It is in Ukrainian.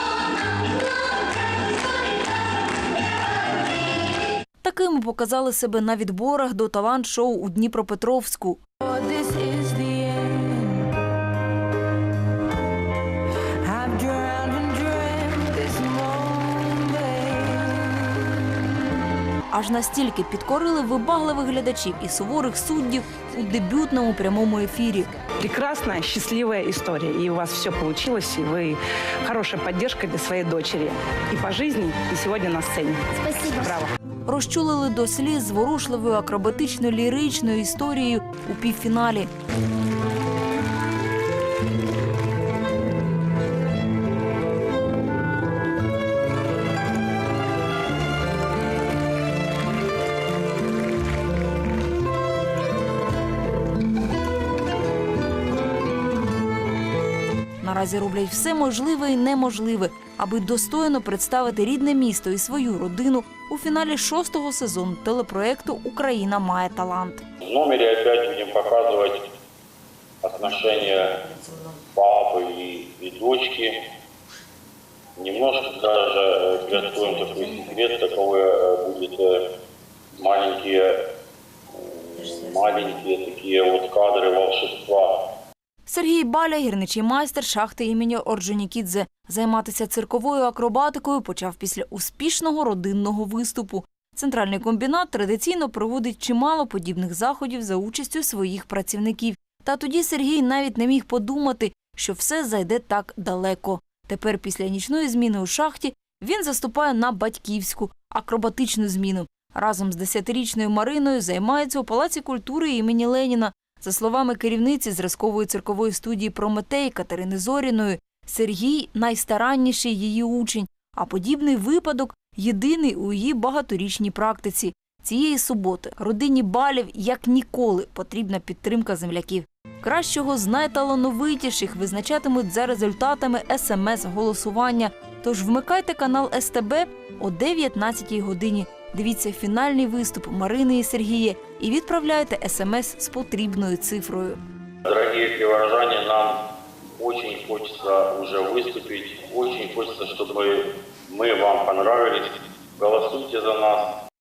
Такими показали себе на відборах до талант-шоу у Дніпропетровську. Аж настільки підкорили вибагливих глядачів і суворих суддів у дебютному прямому ефірі. прекрасная, счастливая история. И у вас все получилось, и вы хорошая поддержка для своей дочери. И по жизни, и сегодня на сцене. Спасибо. Браво. розчулили до сліз зворушливою акробатично-ліричною історією у півфіналі. Наразі роблять все можливе і неможливе, аби достойно представити рідне місто і свою родину у фіналі шостого сезону телепроекту Україна має талант. В номері опять будемо показувати отношення папи і, і дочки. Немножко даже э, приоткроем такой секрет, каковы э, будут э, маленькие, маленькие такие вот кадры волшебства. Сергій Баля, гірничий майстер шахти імені Орджонікідзе, займатися цирковою акробатикою почав після успішного родинного виступу. Центральний комбінат традиційно проводить чимало подібних заходів за участю своїх працівників. Та тоді Сергій навіть не міг подумати, що все зайде так далеко. Тепер, після нічної зміни у шахті, він заступає на батьківську акробатичну зміну. Разом з десятирічною Мариною займається у Палаці культури імені Леніна. За словами керівниці зразкової циркової студії Прометей Катерини Зоріної, Сергій найстаранніший її учень, а подібний випадок єдиний у її багаторічній практиці. Цієї суботи родині балів як ніколи потрібна підтримка земляків. Кращого з найталановитіших визначатимуть за результатами смс-голосування. Тож вмикайте канал СТБ о 19 годині. Дивіться фінальний виступ Марини і Сергія і відправляйте смс з потрібною цифрою. Дорогі ківорожані, нам дуже хочеться вже виступити. дуже хочеться, щоб ми вам понравились. Голосуйте за нас.